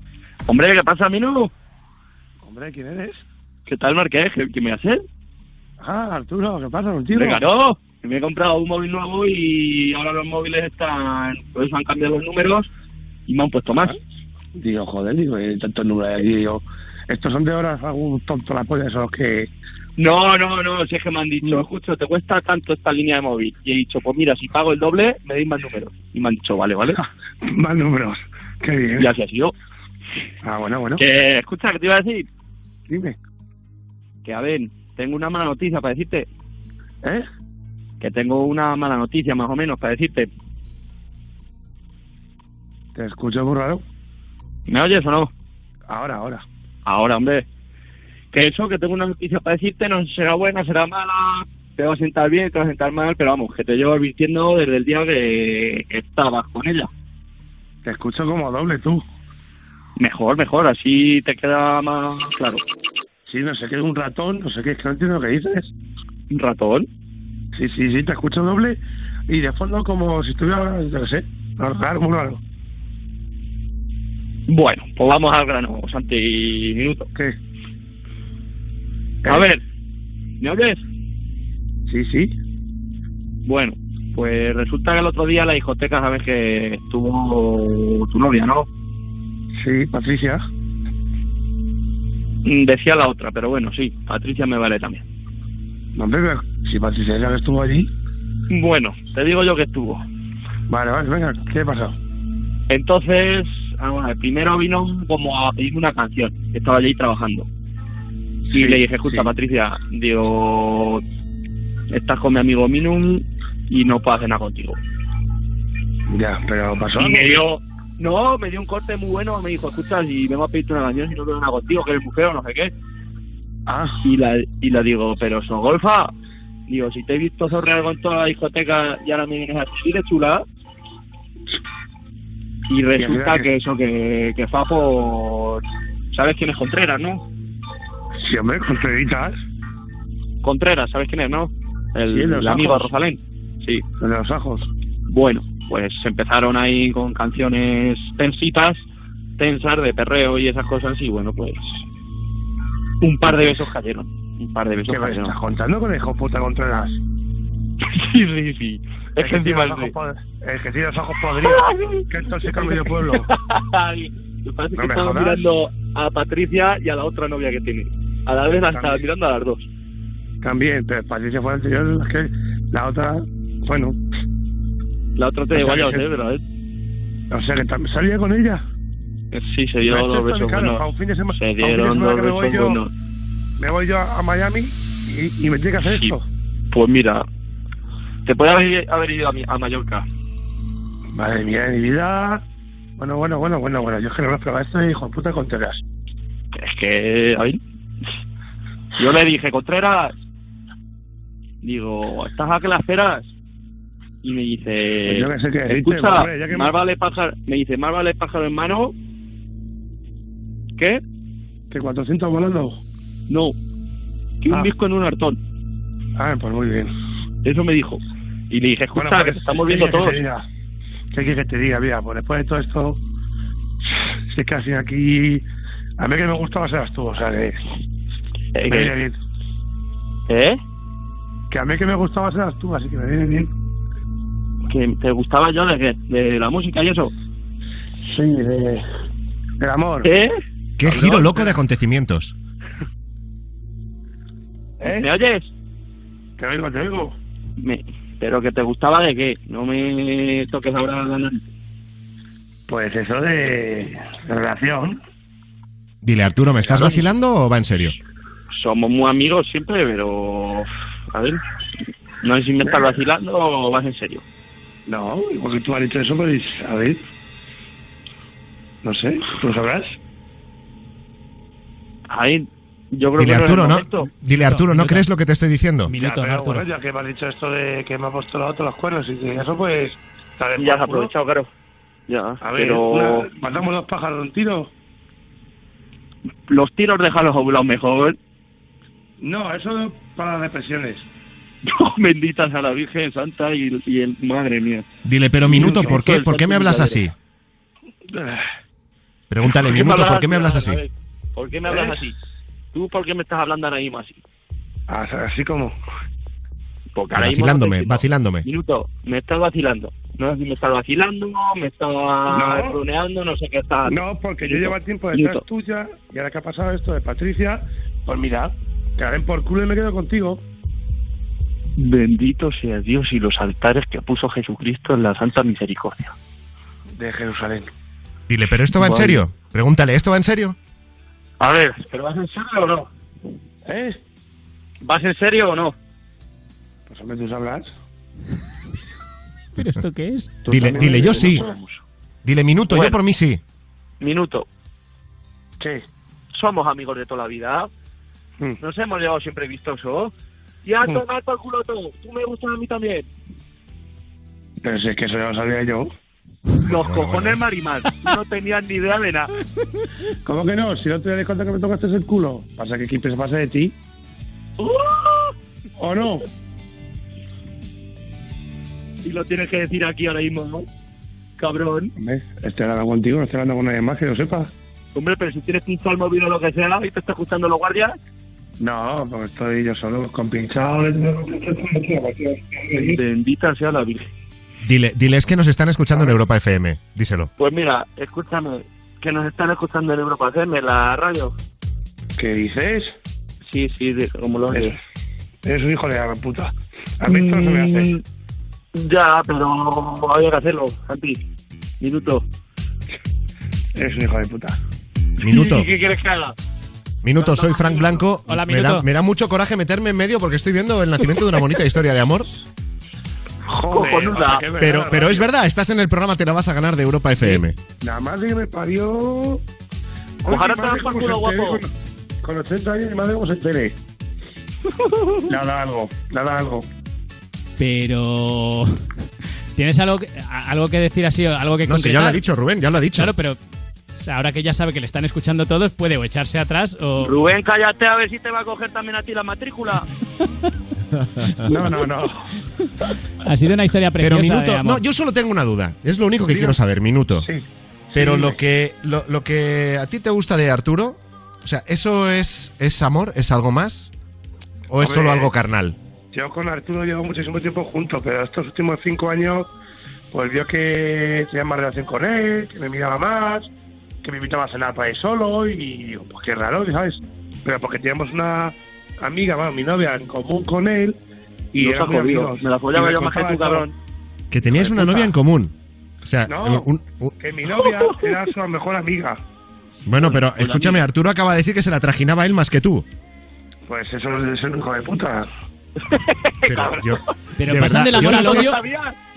Hombre, ¿qué pasa, Minu? Hombre, ¿quién eres? ¿Qué tal, Marqués? ¿Qué, qué me haces? Ah, Arturo, ¿qué pasa contigo? Venga, no. que Me he comprado un móvil nuevo y ahora los móviles están... Pues han cambiado los números y me han puesto más. Digo, joder, digo, hay tantos números aquí. Digo, estos son de horas algún tonto la polla, esos que... No, no, no. Si es que me han dicho, escucho, te cuesta tanto esta línea de móvil. Y he dicho, pues mira, si pago el Ah, doble, me deis más números. Y me han dicho, vale, vale. Más números. Qué bien. Y así ha sido. Ah, bueno, bueno. Que, escucha, que te iba a decir Dime. que, a ver, tengo una mala noticia para decirte. ¿Eh? Que tengo una mala noticia, más o menos, para decirte. Te escucho muy raro. ¿Me oyes o no? Ahora, ahora. Ahora, hombre. Que eso, que tengo una noticia para decirte, no sé si será buena, será mala, te va a sentar bien, te va a sentar mal, pero vamos, que te llevo advirtiendo desde el día que estabas con ella. Te escucho como doble tú. Mejor, mejor, así te queda más claro. Sí, no sé qué, un ratón, no sé qué, es que no entiendo lo que dices. Un ratón. Sí, sí, sí, te escucho doble y de fondo como si estuviera, yo qué sé, raro, muy raro. Bueno, pues vamos al grano, Santi Minuto. ¿Qué? A Eh, ver, ¿me oyes? Sí, sí. Bueno, pues resulta que el otro día en la discoteca, sabes que estuvo tu novia, ¿no? Sí, Patricia. Mm, Decía la otra, pero bueno, sí, Patricia me vale también. No, hombre, pero si Patricia ya que estuvo allí. Bueno, te digo yo que estuvo. Vale, vale, venga, ¿qué ha pasado? Entonces, vamos a ver, primero vino como a pedirme una canción, que estaba allí trabajando. Sí, y le dije, escucha sí. Patricia, digo, estás con mi amigo Minum y no puedo hacer nada contigo. Ya, pero pasó. Y algo. me dio, no, me dio un corte muy bueno, me dijo, escucha, si vengo a pedirte una canción, si no quiero nada contigo, que eres mujer o no sé qué. Ah, Y la, y la digo, pero Sogolfa, digo, si te he visto zorrear con toda la discoteca y ahora me vienes así de chula. Y resulta mira que- que eso, que, que fue a por... ¿Sabes quién es Contreras, no? sí, hombre, con Contreritas, Contreras, ¿sabes quién es, no? El, Sí, de los el amigo de ajos. Rosalén. Sí. de los ajos. Bueno, pues empezaron ahí con canciones tensitas, tensas de perreo y esas cosas y bueno, pues un par de besos cayeron, un par de besos ¿Qué me cayeron. estás contando con el hijo puta Contreras? sí, sí, sí. Es que encima tiene es los de- ojos pod- el que tiene los ojos podridos. que esto se cae medio pueblo. Ay, me parece No que me estaba jodas. mirando a Patricia y a la otra novia que tiene. A la vez la estaba También. mirando a las dos. También, pero Patricia fue anterior, es que la otra, bueno, La otra te O sea, igual ya lo que sé, se- pero eh, o sea que tam- salía con ella. sí, se dieron Excepto dos que, besos claro, para buenos. un fin de sema- para Se un fin de dieron semana dos que me voy besos yo- buenos. Me voy yo a Miami y, y me tiene que hacer Sí. esto. Pues mira, te puede haber, haber ido a, mi- a Mallorca. Madre mía de mi vida. Bueno, bueno, bueno, bueno, bueno. Yo es que no lo esperaba esto y hijo de puta Contreras. Es que, a ver, yo le dije, Contreras, digo, ¿estás a que las ceras? Y me dice, Pues yo qué sé qué decirte, Eh, escucha, hombre, ya que más me- vale pájaro, me dice, más vale pájaro en mano, ¿qué? Que 400 volando. No, que un Ah. disco en un hartón, Ah, pues muy bien. eso me dijo. Y le dije, escucha, Bueno, pues, que te estamos ¿qué viendo quieres todos. Eh, que te diga? ¿Qué quieres que te diga? Mira, pues después de todo esto, si casi aquí. A mí que me gustaba serás tú, o sea que. Eh, me viene bien. que- ¿Eh? Que a mí que me gustaba serás tú, así que me viene bien. Que te gustaba yo de, qué? de la música y eso. Sí, de. Del amor. ¿Eh? Qué giro loco de acontecimientos. ¿Eh? ¿Me oyes? Te oigo, te oigo. Me- pero que te gustaba de qué, no me toques ahora la nariz. Pues eso de. de relación. Dile, Arturo, ¿me estás vacilando o va en serio? Somos muy amigos siempre, pero. A ver, no sé si me estás vacilando o vas en serio. No, porque tú has dicho eso, pues, a ver. No sé, tú lo sabrás. A ver, yo creo Dile, que Arturo, no ¿no? es el momento. Dile, Arturo, ¿no Minuto. crees lo que te estoy diciendo? Ya, Minuto, pero Arturo. bueno, ya que me has dicho esto de que me ha puesto la otra los cuernos y que eso, pues. te haré Y Ya has por culo. aprovechado, claro. Ya, A ver, pero una- matamos dos pájaros de un tiro. los tiros déjalos ovulados mejor. No, eso para las depresiones. Benditas a la Virgen Santa y, y el madre mía. Dile, pero Minuto, Minuto, ¿por qué? el ¿Por qué me santo hablas así? milagro. Pregúntale, ¿Por qué me Minuto, ¿por hablas qué me hablas así? A ver, ¿Por qué me hablas ¿Eh? así? ¿Tú por qué me estás hablando ahora mismo así? Ah, Así como. Porque ahora mismo no te Vacilándome, escucho. vacilándome. Minuto, me estás vacilando. No sé si me estás vacilando, me estás No. runeando, no sé qué estás. No, porque yo Ah, Minuto, llevo el tiempo detrás minuto. tuya y ahora que ha pasado esto de Patricia, pues mira, te haré por culo y me quedo contigo. Bendito sea Dios y los altares que puso Jesucristo en la Santa Misericordia. De Jerusalén. Dile, ¿pero esto va en Vale. serio? Pregúntale, ¿esto va en serio? A ver, ¿pero vas en serio o no? ¿Eh? ¿Vas en serio o no? Pues hombre, tú sabrás. ¿Pero esto qué es? Tú Dile- también, dile, yo no sí. sabemos. Dile, minuto, yo Bueno. por mí sí. Minuto. Sí. Somos amigos de toda la vida. Mm. Nos hemos llevado siempre vistosos. Ya, toma el culo todo. Tú me gustas a mí también. Pero si es que eso ya lo sabía yo. Los cojones marimar. No tenías ni idea de nada. ¿Cómo que no? Si no te das cuenta que me tocaste el culo. Pasa que quien se pasa de ti. ¡Oh! ¿O no? Y lo tienes que decir aquí ahora mismo, ¿no? Cabrón. Hombre, Estoy hablando contigo, no estoy hablando con nadie más que yo sepa. Hombre, pero si tienes pinchado el móvil o lo que sea y te está escuchando los guardias, No, porque estoy yo solo con pinchado. bendita sea la Virgen. Dile, dile, es que nos están escuchando en Europa FM. Díselo. Pues mira, escúchame, que nos están escuchando en Europa FM, la radio. ¿Qué dices? Sí, sí, de- como lo Eres, oyes. eres un hijo de la puta. A mí esto no se me hace. Mm, Ya, pero había que hacerlo, Santi. Minuto. Eres un hijo de puta. Minuto, ¿Qué quieres que haga? minuto, soy Frank Blanco. Hola, me, minuto. da, me da mucho coraje meterme en medio porque estoy viendo el nacimiento de una bonita historia de amor. Joder, Cojonuda. o sea, que es verdad, Pero, la pero es radio. verdad, estás en el programa Te la vas a ganar de Europa FM. La madre que me parió. Oye, Ojalá te madre, das por culo, como se entere guapo. Con, con 80 años, mi madre, como se entere. Le da algo, le da algo. Pero. ¿Tienes algo que, a- algo que decir así? o Algo que No, si ya lo ha concretar? dicho Rubén, ya lo ha dicho. Claro, pero o sea, ahora que ya sabe que le están escuchando todos, puede o echarse atrás o. Rubén, cállate a ver si te va a coger también a ti la matrícula. No, no, no. Ha sido una historia Pero preciosa. de minuto, amor. no, yo solo tengo una duda. Es lo único que Diga. quiero saber, minuto. Sí. Pero Sí, lo sí. que lo, lo que a ti te gusta de Arturo, o sea, ¿eso es, es amor? ¿Es algo más? ¿O es Hombre. solo algo carnal? Yo con Arturo llevo muchísimo tiempo juntos, pero estos últimos cinco años, pues vio que tenía más relación con él, que me miraba más, que me invitaba a cenar para él solo, y digo, pues qué raro, ¿sabes? Pero porque teníamos una amiga, bueno, mi novia, en común con él, y No era se ha muy jodido. amigos. Me la follaba Y me yo más que contaba tú, todo. cabrón. Que tenías Hijo de una puta. novia en común. O sea, No. un- un- Que mi novia era su mejor amiga. bueno, pero Hola, escúchame, mira. Arturo acaba de decir que se la trajinaba él más que tú. Pues eso es ser un hijo de puta. Pero yo, Pero de pasan verdad, del yo amor no al sé- odio. ¿Sabías?